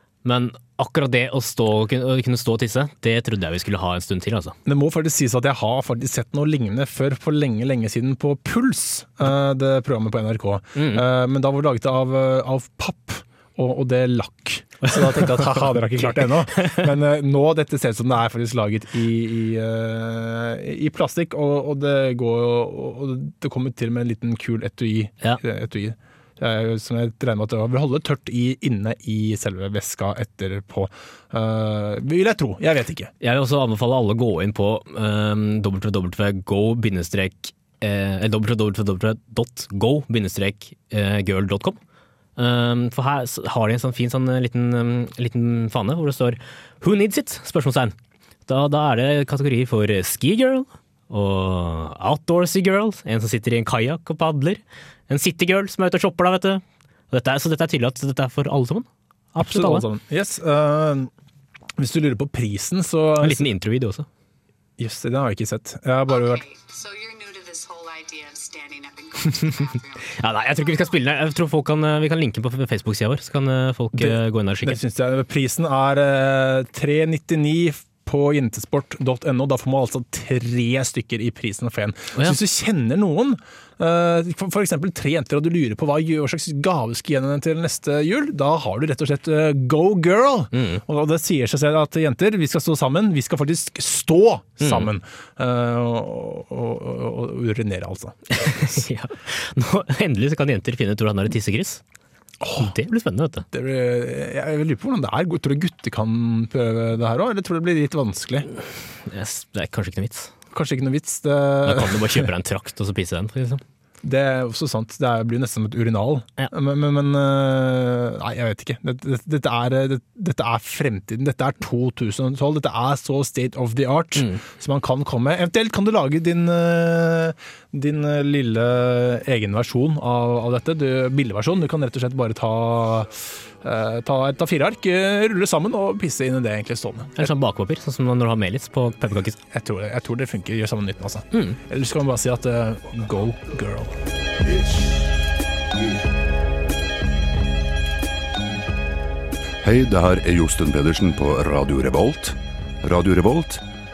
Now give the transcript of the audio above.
Men akkurat det å, stå, å kunne- å kunne stå og tisse, det trodde jeg vi skulle ha en stund til, altså. Det må faktisk sies at jeg har faktisk sett noe lignende før for lenge lenge siden på Puls, eh, det programmet på NRK. Mm. Eh, Men da var det laget av, eh, av papp. Og, og det lakk. Så da tenkte jeg at haha, dere har ikke klart det ennå. Men eh, nå, dette ser ut som det er faktisk laget i, i, eh, i plastikk, og, og det går jo og- Og det kommer til og med en liten kul etui. Ja. etui eh, som jeg regner med at det vil holde tørt i, inne i selve veska etterpå. Eh, vil jeg tro. Jeg vet ikke. Jeg vil også anbefale alle å gå inn på um, eh, eh, www.go-girl.com. Um, for her s- har de en sånn fin sånn, eh, liten, um, liten fane hvor det står 'Who needs it?' spørsmålstegn. Da, da er det kategorier for skigirl og outdoorsy girl, en som sitter i en kajakk og padler. En citygirl som er ute og shopper, da, vet du. Og dette er, så dette er tydelig at dette er for alle sammen. Absolutt alle. Absolutt alle sammen. Yes, eh, hvis du lurer på prisen, så En liten Ah, introvideo også. Jøss, den har jeg ikke sett. Jeg har bare vært Okay, so you're new to this whole idea of standing up and going to the bathroom. Ja, nei, jeg tror ikke vi skal spille den. Jeg tror folk kan, eh, Vi kan linke den på Facebook-sida vår, så kan eh, folk Det- eh, gå inn der og det kikke. synes jeg. Prisen er eh, 399 på jentesport.no. Da får man altså tre stykker i prisen for en. Å, ja. Så hvis du kjenner noen, eh, for for eksempel tre jenter, og du lurer på hva gjør- hva slags gave skal gi henne til neste jul, da har du rett og slett eh, Go Girl! Mm. Og det sier seg selv at jenter, vi skal stå sammen. Vi skal faktisk stå Mm. sammen! Eh, og, og, og, og urinere, altså. ja. Nå, endelig så kan jenter finne ut hvordan det er å tisse gris. Det blir spennende, vet du. Det blir, jeg lurer på hvordan det er. Tror du gutter kan prøve det her òg, eller tror du det blir litt vanskelig? Jeg s- Det er kanskje ikke noe vits. Kanskje ikke noe vits. Da Det, kan du bare kjøpe deg en trakt og så pisse den. For eksempel. det er også sant. Det er- blir nesten som et urinal. Ja. Men, men, men øh, Nei, jeg vet ikke. Dette, dette- dette, er, eh, det- dette er fremtiden. Dette er 2012. Dette er så state of the art som man kan komme med. Eventuelt kan du lage din, øh, din øh, lille egen versjon av, av dette. Du, bildeversjon. Du kan rett og slett bare ta øh, Ta et A4-ark, øh, rulle sammen og pisse inn i det egentlig stående. Eller sånn bakpapir, sånn som når du har melis på pepperkaker. Jeg tror, det, jeg tror det funker, gjør samme nytten, altså. Ellers kan man bare si at eh, go girl. Hei, det her er Josten Pedersen på Radio Revolt. Radio Revolt,